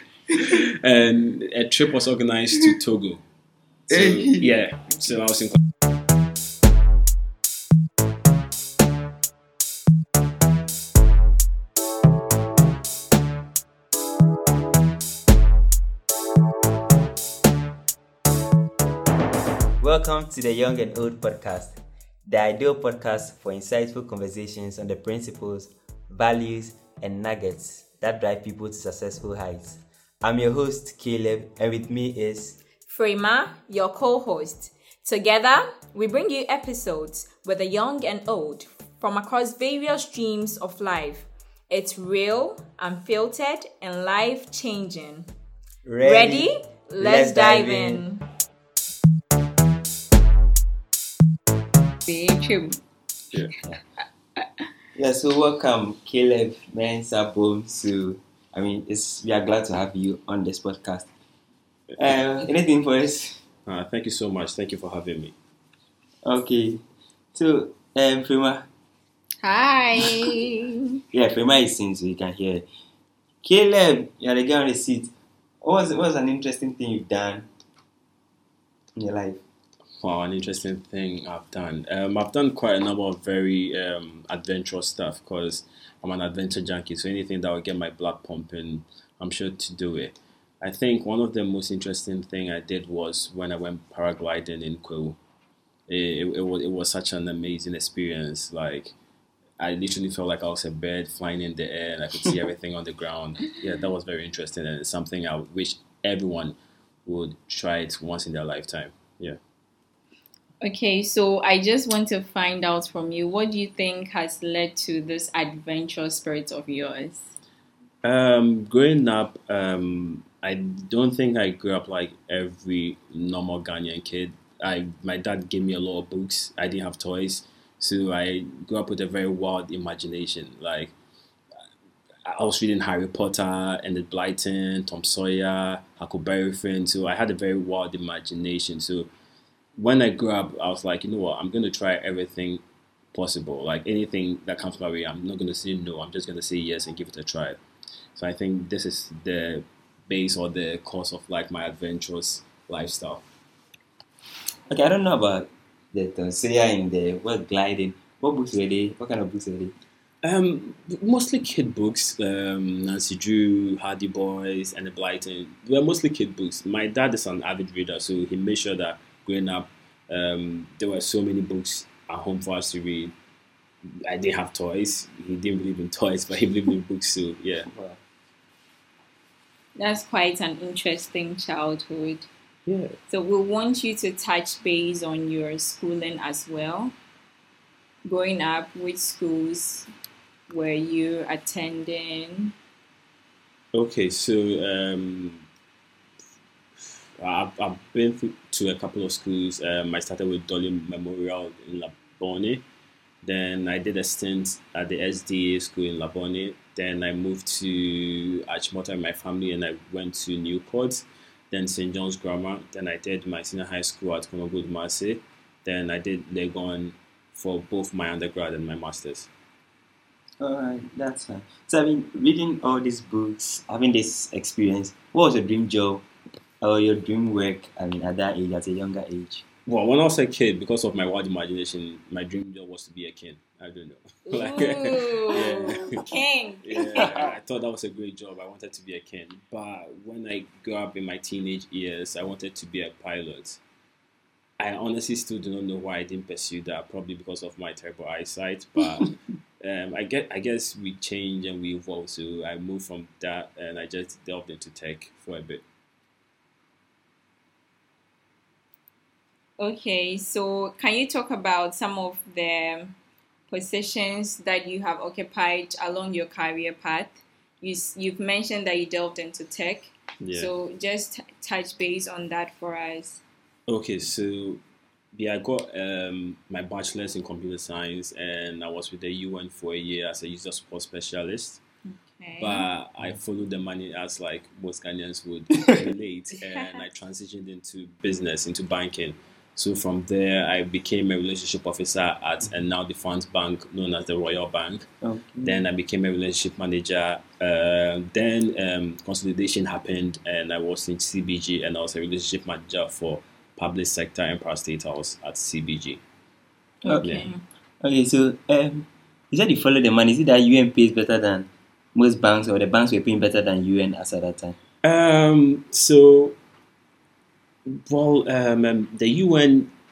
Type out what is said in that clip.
and a trip was organized to Togo. So, yeah, so I was in. Class. Welcome to the Young and Old podcast, the ideal podcast for insightful conversations on the principles, values, and nuggets that drive people to successful heights. I'm your host, Caleb, and with me is Frema, your co host. Together, we bring you episodes with the young and old from across various streams of life. It's real, unfiltered, and life changing. Ready? Let's, dive in. Yeah. Yeah, so welcome, Caleb Mensa Bonsu. So, I mean, it's we are glad to have you on this podcast. Uh, anything for us? Uh, thank you so much. Thank you for having me. Okay. So, um, Frema, Hi. yeah, Frema is singing, so you can hear. Caleb, you're the guy on the seat. What was, what was an interesting thing you've done in your life? Wow, an interesting thing I've done. Um, I've done quite a number of very um, adventurous stuff because I'm an adventure junkie. So anything that will get my blood pumping, I'm sure to do it. I think one of the most interesting thing I did was when I went paragliding in Kwahu. It, it, it was it was such an amazing experience. Like I literally felt like I was a bird flying in the air and I could see everything on the ground. Yeah, that was very interesting and it's something I wish everyone would try it once in their lifetime. Yeah. Okay, so I just want to find out from you what do you think has led to this adventure spirit of yours? Um, growing up, um, I don't think I grew up like every normal Ghanaian kid. I my dad gave me a lot of books. I didn't have toys, so I grew up with a very wild imagination. Like I was reading Harry Potter, Enid Blyton, Tom Sawyer, Huckleberry Finn. So I had a very wild imagination. So when I grew up, I was like, you know what, I'm gonna try everything possible. Like anything that comes my way, I'm not gonna say no. I'm just gonna say yes and give it a try. So I think this is the base or the cause of like my adventurous lifestyle. Okay, I don't know about the Tonsia and the what gliding. What books were they? What kind of books were they? Um, mostly kid books. Um, Nancy Drew, Hardy Boys, and the Blyton. They were mostly kid books. My dad is an avid reader, so he made sure that growing up, um, there were so many books at home for us to read. I didn't have toys. He didn't believe in toys, but he believed in books. So yeah. That's quite an interesting childhood. Yeah. So we want you to touch base on your schooling as well. Growing up, which schools were you attending? Okay, so um, I've, I've been to a couple of schools. Um, I started with Dolly Memorial in Labone. Then I did a stint at the SDA school in Labone. Then I moved to Achimota with my family and I went to Newport. Then St. John's Grammar. Then I did my senior high school at Konongo Odumase. Then I did Legon for both my undergrad and my master's. Alright, that's fine. So I mean, reading all these books, having this experience, what was your dream job or your dream work? I mean, at that age, at a younger age. Well, when I was a kid, because of my wild imagination, my dream job was to be a king. I don't know. Like, Ooh, yeah. king. yeah, I thought that was a great job. I wanted to be a king. But when I grew up in my teenage years, I wanted to be a pilot. I honestly still do not know why I didn't pursue that. Probably because of my terrible eyesight. But um, I get, I guess we change and we evolve. So I moved from that and I just delved into tech for a bit. Okay, so can you talk about some of the positions that you have occupied along your career path? You, you've mentioned that you delved into tech. Yeah. So just touch base on that for us. Okay, so yeah, I got um, my bachelor's in computer science, and I was with the UN for a year as a user support specialist. Okay. But I followed the money as like most Ghanaians would relate, and I transitioned into business, into banking. So from there, I became a relationship officer at and now defunct bank known as the Royal Bank. Okay. Then I became a relationship manager. Uh, then um, consolidation happened, and I was in CBG, and I was a relationship manager for public sector Empire State House at CBG. Okay. Okay, so um, you said you follow the money. Is it that UN pays better than most banks, or the banks were paying better than UN as at that time? Um, so, well, um, um, the UN